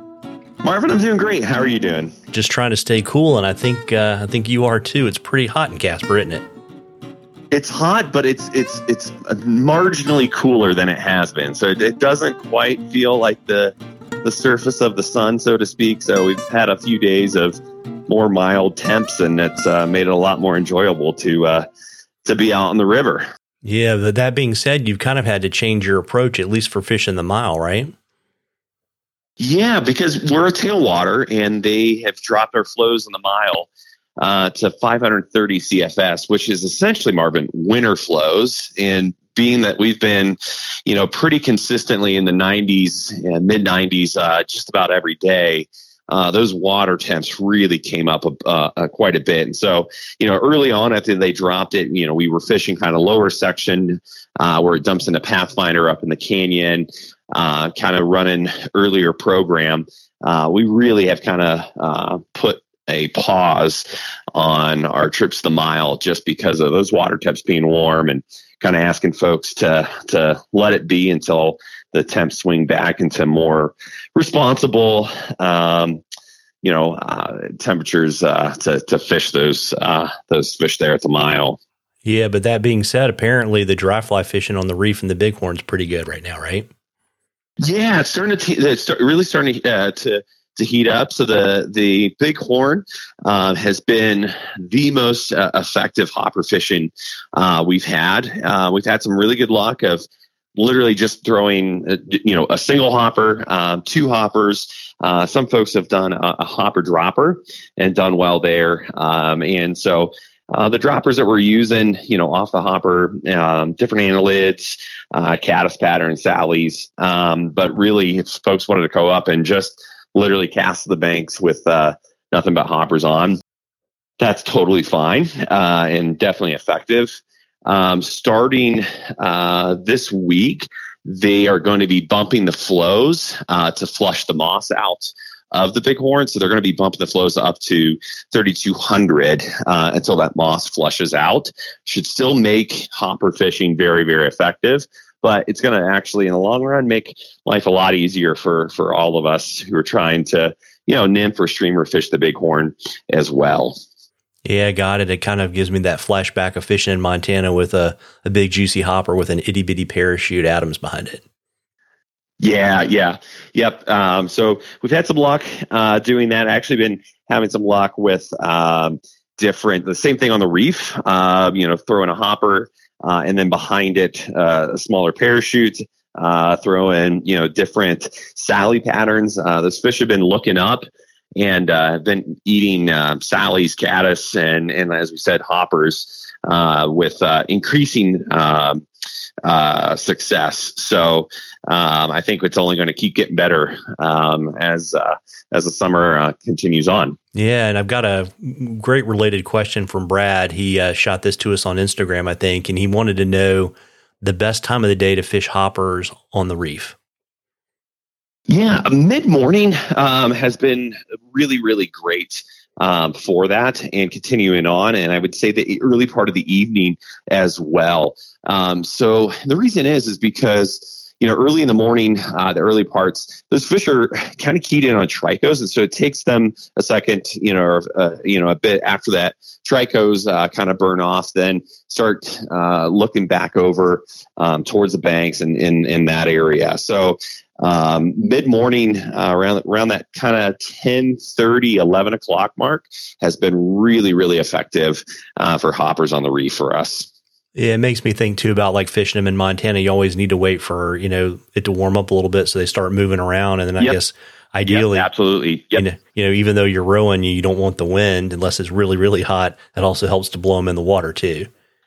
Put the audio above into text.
Marvin, I'm doing great. How are you doing? Just trying to stay cool, and I think uh, I think you are too. It's pretty hot in Casper, isn't it? It's hot, but it's it's it's marginally cooler than it has been. So it, it doesn't quite feel like the the surface of the sun, so to speak. So we've had a few days of more mild temps, and it's uh, made it a lot more enjoyable to uh, to be out on the river. Yeah, but that being said, you've kind of had to change your approach, at least for fishing the mile, right? Yeah, because we're a tailwater, and they have dropped our flows in the mile uh, to 530 CFS, which is essentially Marvin winter flows. And being that we've been, you know, pretty consistently in the 90s and mid 90s, uh, just about every day uh, those water temps really came up uh, uh, quite a bit. And so, you know, early on after they dropped it, you know, we were fishing kind of lower section uh, where it dumps into Pathfinder up in the canyon, uh, kind of running earlier program. Uh, we really have kind of put a pause on our trips the mile just because of those water temps being warm and kind of asking folks to to let it be until the temps swing back into more responsible, um, you know, uh, temperatures uh, to to fish those uh, those fish there at the mile. Yeah, but that being said, apparently the dry fly fishing on the reef and the bighorn's pretty good right now, right? Yeah, it's starting to it's really starting to, uh, to to heat up. So the the bighorn uh, has been the most uh, effective hopper fishing uh, we've had. Uh, we've had some really good luck of literally just throwing uh, you know a single hopper, um, two hoppers. Uh, some folks have done a, a, hopper dropper and done well there, um, and so. Uh, the droppers that we're using, you know, off the hopper, um, different annelids, uh, caddis pattern, Sally's. Um, but really, if folks wanted to go up and just literally cast the banks with uh, nothing but hoppers on, that's totally fine uh, and definitely effective. Um, starting uh, this week, they are going to be bumping the flows uh, to flush the moss out of the bighorn. So they're going to be bumping the flows up to 3,200 uh, until that moss flushes out. Should still make hopper fishing very, very effective. But it's going to actually, in the long run, make life a lot easier for for all of us who are trying to, you know, nymph or streamer fish the bighorn as well. Yeah, got it. It kind of gives me that flashback of fishing in Montana with a, a big juicy hopper with an itty bitty parachute Adams behind it. Yeah, yeah, yep. Um, so we've had some luck uh, doing that. Actually, been having some luck with um, different. The same thing on the reef. Uh, you know, throwing a hopper uh, and then behind it uh, a smaller parachute. Uh, throw in you know different Sally patterns. Uh, those fish have been looking up and uh, been eating uh, Sally's caddis and, and as we said, hoppers uh, with uh, increasing um, uh, success. So um, I think it's only going to keep getting better um, as uh, as the summer continues on. Yeah, and I've got a great related question from Brad. He shot this to us on Instagram, I think, and he wanted to know the best time of the day to fish hoppers on the reef. Yeah, mid morning um, has been really, really great um, for that and continuing on. And I would say the early part of the evening as well. Um, so the reason is, is because you know, early in the morning, uh, the early parts, those fish are kind of keyed in on trichos, and so it takes them a second, you know, or, uh, you know, a bit after that trichos uh, kind of burn off, then start uh, looking back over um, towards the banks and in in that area. So um, mid morning uh, around around that kind of 10 30 11 o'clock mark has been really really effective uh, for hoppers on the reef for us yeah, it makes me think too about like fishing them in Montana. You always need to wait for you know it to warm up a little bit so they start moving around, and then I guess ideally, yep, absolutely, yep. you, know, you know, even though you're rowing, you don't want the wind unless it's really really hot. It also helps to blow them in the water too.